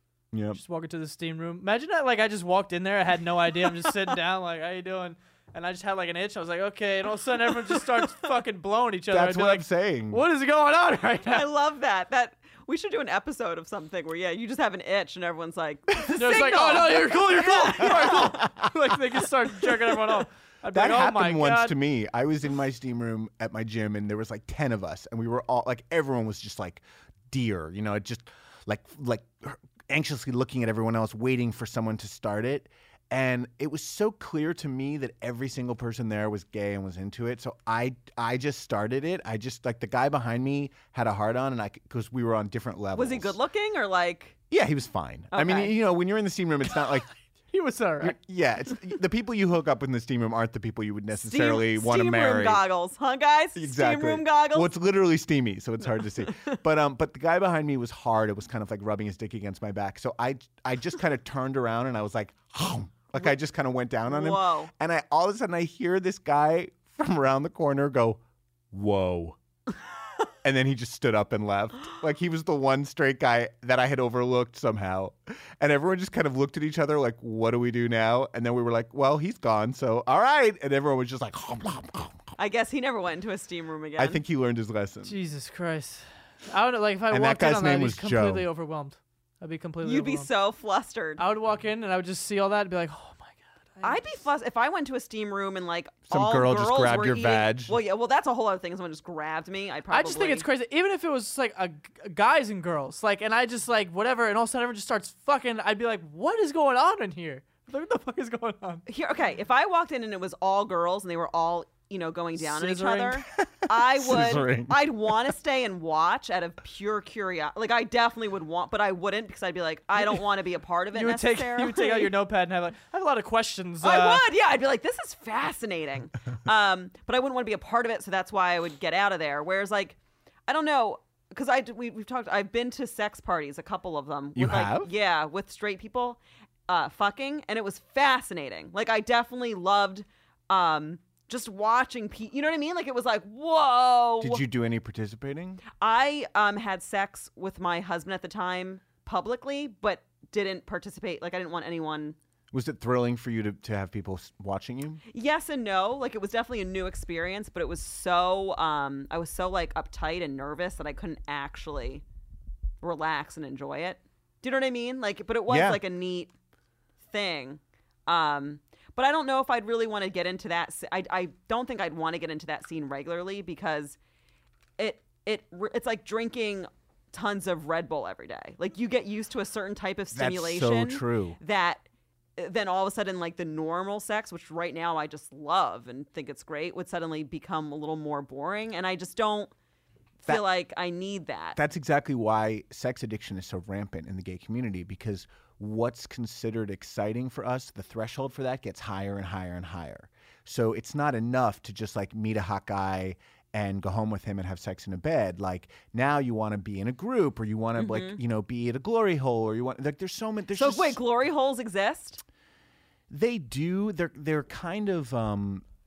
Yep. Just walk into the steam room. Imagine that like I just walked in there, I had no idea. I'm just sitting down, like, how you doing? And I just had like an itch. I was like, okay, and all of a sudden everyone just starts fucking blowing each other. That's I'd be what like, I'm saying. What is going on right I now? love that. That we should do an episode of something where yeah, you just have an itch and everyone's like, And They're just like, oh no, you're cool, you're cool, you're cool. like they just start jerking everyone off. I'd be like, That oh my happened once God. to me. I was in my steam room at my gym, and there was like ten of us, and we were all like, everyone was just like deer, you know, it just like like anxiously looking at everyone else, waiting for someone to start it. And it was so clear to me that every single person there was gay and was into it. So I I just started it. I just like the guy behind me had a hard on, and I because we were on different levels. was he good looking or like? Yeah, he was fine. I mean, Okay. you know, when you're in the steam room, it's not like. He was alright. Yeah, it's the people you hook up with in the steam room aren't the people you would necessarily steam, want to steam marry. room goggles, huh, guys? Exactly. Steam room goggles. Well, it's literally steamy, so it's hard to see. But um, but the guy behind me was hard. It was kind of like rubbing his dick against my back. So I I just kind of turned around and I was like, "Hum." like I just kind of went down on him. Whoa. And I all of a sudden I hear this guy from around the corner go, "Whoa." and then he just stood up and left. Like he was the one straight guy that I had overlooked somehow. And everyone just kind of looked at each other like, what do we do now? And then we were like, well, he's gone, so all right. And everyone was just like, "Hum, hum, hum." I guess he never went into a steam room again. I think he learned his lesson. Jesus Christ. I don't know. Like if I And that walked in guy's on that, name I'd be was Joe. completely overwhelmed. I'd be completely. you'd be overwhelmed. so flustered. I would walk in and I would just see all that and be like, oh my god. I- I'd be flustered if I went to a steam room and like Some all girl just girls grabbed were your eating- vag. Well, yeah, well that's a whole other thing. Someone just grabbed me. I probably. I just think it's crazy. Even if it was just like a, g- guys and girls, like, and I just like whatever, and all of a sudden everyone just starts fucking. I'd be like, what is going on in here? Like, what the fuck is going on? Here, okay, if I walked in and it was all girls and they were all you know going down on each Scissoring. other, I would. Scissoring. I'd want to stay and watch out of pure curiosity. Like I definitely would want, but I wouldn't because I'd be like, I don't want to be a part of it You would take necessarily. you would take out your notepad and have like, I have a lot of questions. uh, I would, yeah. I'd be like, this is fascinating. Um, but I wouldn't want to be a part of it, so that's why I would get out of there. Whereas, like, I don't know, because I d- we, we've talked. I've been to sex parties, a couple of them. You with, like, have? yeah, with straight people, uh, fucking, and it was fascinating. Like, I definitely loved, um, just watching. Pe- you know what I mean? Like, it was like, whoa. Did you do any participating? I um had sex with my husband at the time publicly, but didn't participate. Like, I didn't want anyone Was it thrilling for you to, to have people s- watching you? yes and no like it was definitely a new experience but it was so um i was so like uptight and nervous that i couldn't actually relax and enjoy it do you know what i mean like but it was Yeah. like a neat thing um but i don't know if i'd really want to get into that sce- i, I don't think i'd want to get into that scene regularly because it it re- it's like drinking tons of red bull every day like you get used to a certain type of stimulation true. that then all of a sudden like the normal sex which right now i just love and think it's great would suddenly become a little more boring and i just don't That- feel like i need that That's exactly why sex addiction is so rampant in the gay community because what's considered exciting for us, the threshold for that gets higher and higher and higher. So it's not enough to just like meet a hot guy and go home with him and have sex in a bed. Like now you want to be in a group or you want to like, you know, be at a glory hole or you want like there's so many there's Mm-hmm. so just wait glory holes exist they do they're they're kind of um